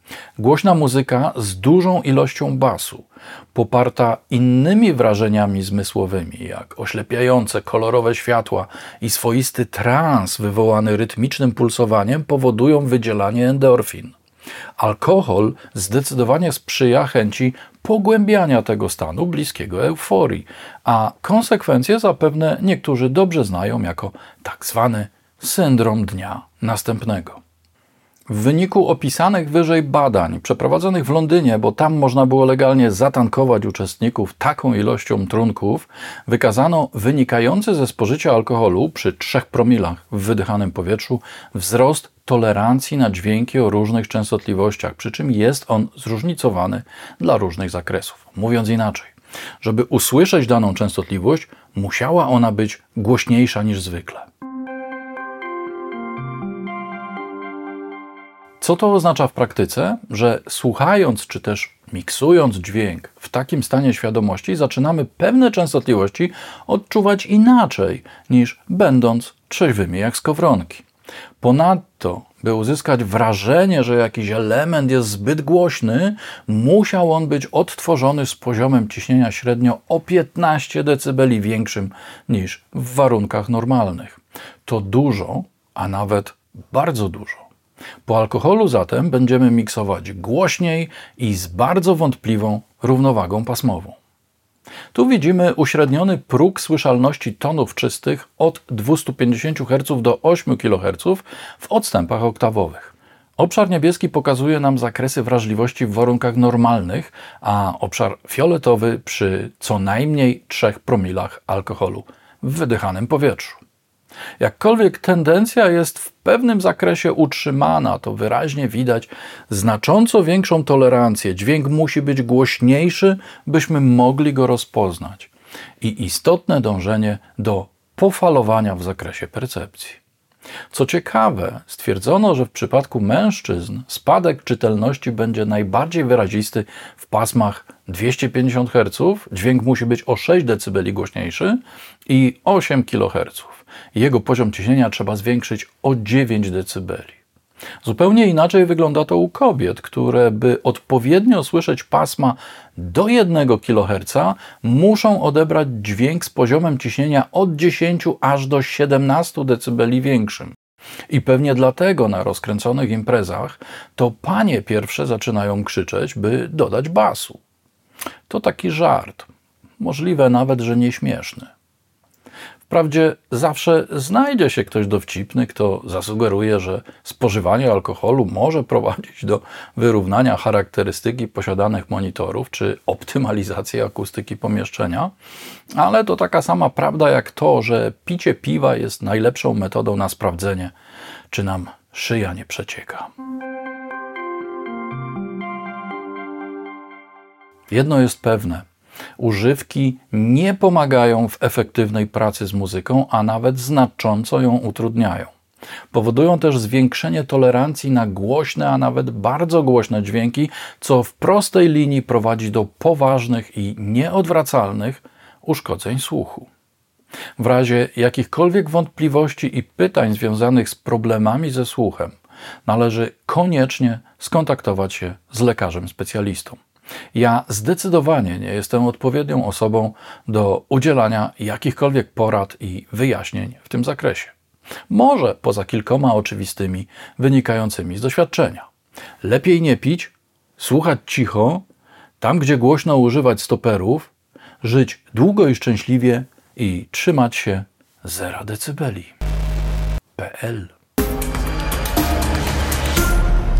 Głośna muzyka z dużą ilością basu, poparta innymi wrażeniami zmysłowymi, jak oślepiające kolorowe światła i swoisty trans wywołany rytmicznym pulsowaniem, powodują wydzielanie endorfin. Alkohol zdecydowanie sprzyja chęci pogłębiania tego stanu bliskiego euforii, a konsekwencje zapewne niektórzy dobrze znają jako tak zwany syndrom dnia następnego. W wyniku opisanych wyżej badań przeprowadzonych w Londynie, bo tam można było legalnie zatankować uczestników taką ilością trunków, wykazano wynikający ze spożycia alkoholu przy 3 promilach w wydychanym powietrzu wzrost tolerancji na dźwięki o różnych częstotliwościach, przy czym jest on zróżnicowany dla różnych zakresów. Mówiąc inaczej, żeby usłyszeć daną częstotliwość, musiała ona być głośniejsza niż zwykle. Co to oznacza w praktyce? Że słuchając czy też miksując dźwięk w takim stanie świadomości, zaczynamy pewne częstotliwości odczuwać inaczej niż będąc trzeźwymi jak skowronki. Ponadto, by uzyskać wrażenie, że jakiś element jest zbyt głośny, musiał on być odtworzony z poziomem ciśnienia średnio o 15 dB większym niż w warunkach normalnych. To dużo, a nawet bardzo dużo. Po alkoholu zatem będziemy miksować głośniej i z bardzo wątpliwą równowagą pasmową. Tu widzimy uśredniony próg słyszalności tonów czystych od 250 Hz do 8 kHz w odstępach oktawowych. Obszar niebieski pokazuje nam zakresy wrażliwości w warunkach normalnych, a obszar fioletowy przy co najmniej 3 promilach alkoholu w wydychanym powietrzu. Jakkolwiek tendencja jest w pewnym zakresie utrzymana, to wyraźnie widać znacząco większą tolerancję. Dźwięk musi być głośniejszy, byśmy mogli go rozpoznać. I istotne dążenie do pofalowania w zakresie percepcji. Co ciekawe, stwierdzono, że w przypadku mężczyzn spadek czytelności będzie najbardziej wyrazisty w pasmach 250 Hz, dźwięk musi być o 6 dB głośniejszy i 8 kHz jego poziom ciśnienia trzeba zwiększyć o 9 dB. Zupełnie inaczej wygląda to u kobiet, które, by odpowiednio słyszeć pasma do 1 kHz, muszą odebrać dźwięk z poziomem ciśnienia od 10 aż do 17 dB większym. I pewnie dlatego na rozkręconych imprezach to panie pierwsze zaczynają krzyczeć, by dodać basu. To taki żart, możliwe nawet, że nieśmieszny. Wprawdzie zawsze znajdzie się ktoś dowcipny, kto zasugeruje, że spożywanie alkoholu może prowadzić do wyrównania charakterystyki posiadanych monitorów czy optymalizacji akustyki pomieszczenia, ale to taka sama prawda jak to, że picie piwa jest najlepszą metodą na sprawdzenie, czy nam szyja nie przecieka. Jedno jest pewne używki nie pomagają w efektywnej pracy z muzyką, a nawet znacząco ją utrudniają. Powodują też zwiększenie tolerancji na głośne, a nawet bardzo głośne dźwięki, co w prostej linii prowadzi do poważnych i nieodwracalnych uszkodzeń słuchu. W razie jakichkolwiek wątpliwości i pytań związanych z problemami ze słuchem, należy koniecznie skontaktować się z lekarzem specjalistą. Ja zdecydowanie nie jestem odpowiednią osobą do udzielania jakichkolwiek porad i wyjaśnień w tym zakresie. Może poza kilkoma oczywistymi wynikającymi z doświadczenia. Lepiej nie pić, słuchać cicho, tam gdzie głośno używać stoperów, żyć długo i szczęśliwie i trzymać się zera decybeli. PL